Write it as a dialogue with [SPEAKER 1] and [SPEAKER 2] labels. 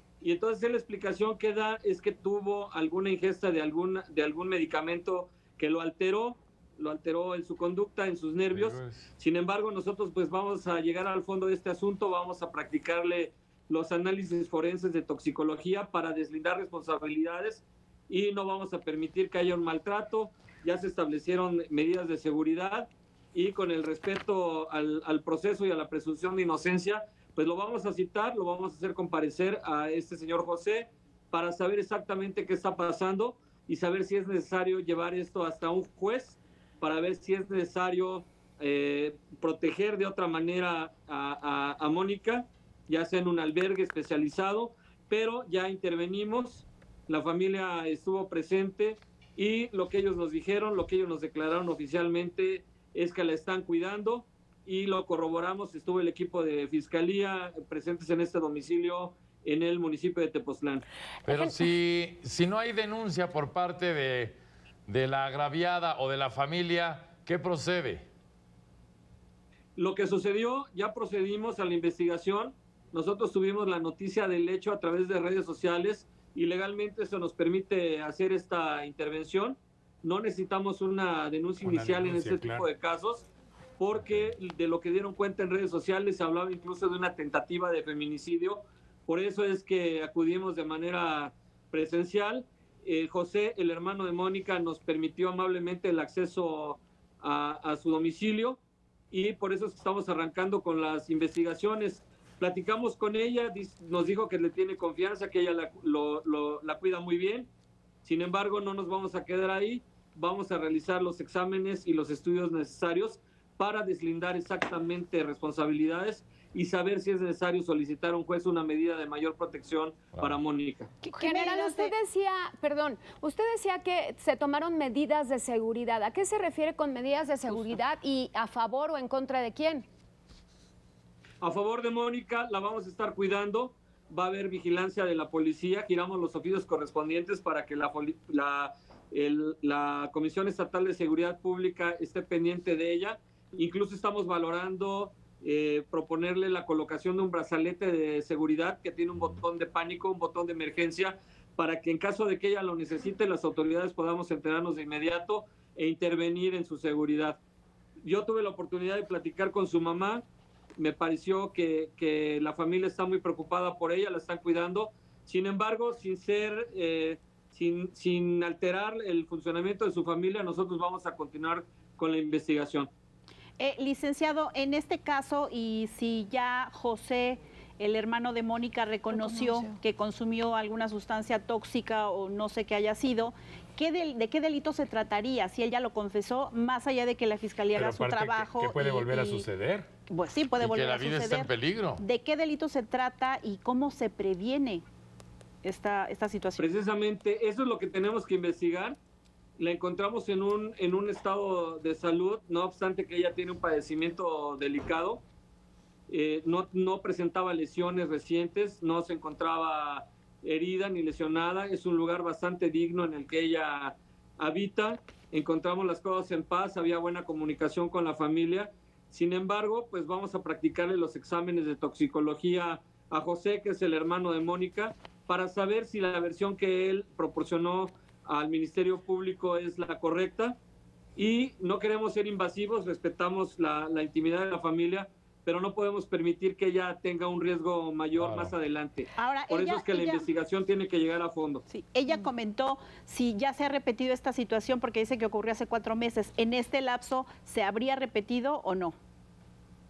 [SPEAKER 1] Y entonces la explicación que da es que tuvo alguna ingesta de algún, de algún medicamento que lo alteró, lo alteró en su conducta, en sus nervios. Sin embargo, nosotros pues vamos a llegar al fondo de este asunto, vamos a practicarle los análisis forenses de toxicología para deslindar responsabilidades y no vamos a permitir que haya un maltrato. Ya se establecieron medidas de seguridad y con el respeto al, al proceso y a la presunción de inocencia, pues lo vamos a citar, lo vamos a hacer comparecer a este señor José para saber exactamente qué está pasando y saber si es necesario llevar esto hasta un juez para ver si es necesario eh, proteger de otra manera a, a- a Mónica, ya sea en un albergue especializado, pero ya intervenimos, la familia estuvo presente y lo que ellos nos dijeron, lo que ellos nos declararon oficialmente es que la están cuidando y lo corroboramos, estuvo el equipo de fiscalía presentes en este domicilio en el municipio de Tepoztlán.
[SPEAKER 2] Pero si, si no hay denuncia por parte de, de la agraviada o de la familia, ¿qué procede?
[SPEAKER 1] Lo que sucedió, ya procedimos a la investigación. Nosotros tuvimos la noticia del hecho a través de redes sociales y legalmente eso nos permite hacer esta intervención. No necesitamos una denuncia
[SPEAKER 3] Una
[SPEAKER 1] inicial
[SPEAKER 3] denuncia,
[SPEAKER 1] en este
[SPEAKER 3] claro.
[SPEAKER 1] tipo de casos porque de lo que dieron cuenta en redes sociales se hablaba incluso de una tentativa de feminicidio. Por eso es que acudimos de manera presencial. Eh, José, el hermano de Mónica, nos permitió amablemente el acceso a, a su domicilio y por eso estamos arrancando con las investigaciones. Platicamos con ella, nos dijo que le tiene confianza, que ella la, lo- lo- la cuida muy bien. Sin embargo, no nos vamos a quedar ahí. Vamos a realizar los exámenes y los estudios necesarios para deslindar exactamente responsabilidades y saber si es necesario solicitar a un juez una medida de mayor protección para Mónica.
[SPEAKER 4] ¿Qué- qué
[SPEAKER 5] General, usted
[SPEAKER 4] de-
[SPEAKER 5] decía, perdón, usted decía que se tomaron medidas de seguridad. ¿A qué se refiere con medidas de seguridad y a favor o en contra de quién?
[SPEAKER 1] A favor de Mónica, la vamos a estar cuidando. Va a haber vigilancia de la policía. Giramos los oficios correspondientes para que la, la, el- la Comisión Estatal de Seguridad Pública esté pendiente de ella. Incluso estamos valorando eh, proponerle la colocación de un brazalete de seguridad que tiene un botón de pánico, un botón de emergencia, para que en caso de que ella lo necesite, las autoridades podamos enterarnos de inmediato e intervenir en su seguridad. Yo tuve la oportunidad de platicar con su mamá, me pareció que, la familia está muy preocupada por ella, la están cuidando. Sin embargo, sin ser, eh, sin alterar el funcionamiento de su familia, nosotros vamos a continuar con la investigación.
[SPEAKER 4] Eh, licenciado, en este caso, y si ya José, el hermano de Mónica, reconoció,
[SPEAKER 5] Reconoció.
[SPEAKER 4] que consumió alguna sustancia tóxica o no sé qué haya sido, ¿qué del- ¿de qué delito se trataría? Si él ya lo confesó, más allá de que la fiscalía
[SPEAKER 3] Pero
[SPEAKER 4] haga su
[SPEAKER 3] aparte, ¿qué-
[SPEAKER 4] trabajo.
[SPEAKER 3] ¿qué, puede
[SPEAKER 4] y-
[SPEAKER 3] volver a suceder?
[SPEAKER 4] Pues sí, puede
[SPEAKER 2] y que
[SPEAKER 4] volver
[SPEAKER 2] la
[SPEAKER 4] a
[SPEAKER 2] vida está
[SPEAKER 4] suceder.
[SPEAKER 2] en peligro.
[SPEAKER 4] ¿De qué delito se trata y cómo se previene esta, esta situación?
[SPEAKER 1] Precisamente eso es lo que tenemos que investigar. La encontramos en un, en un estado de salud, no obstante que ella tiene un padecimiento delicado. Eh, no, no presentaba lesiones recientes, no se encontraba herida ni lesionada. Es un lugar bastante digno en el que ella habita. Encontramos las cosas en paz, había buena comunicación con la familia. Sin embargo, pues vamos a practicarle los exámenes de toxicología a José, que es el hermano de Mónica, para saber si la versión que él proporcionó al Ministerio Público es la correcta. Y no queremos ser invasivos, respetamos la, la intimidad de la familia, pero no podemos permitir que ella tenga un riesgo mayor
[SPEAKER 2] Claro.
[SPEAKER 1] más adelante.
[SPEAKER 4] Ahora,
[SPEAKER 1] Por
[SPEAKER 4] ella,
[SPEAKER 1] eso es que la
[SPEAKER 4] ella-
[SPEAKER 1] investigación tiene que llegar a fondo.
[SPEAKER 4] sí, ella comentó si ya se ha repetido esta situación, porque dice que ocurrió hace cuatro meses. ¿En este lapso se habría repetido o no?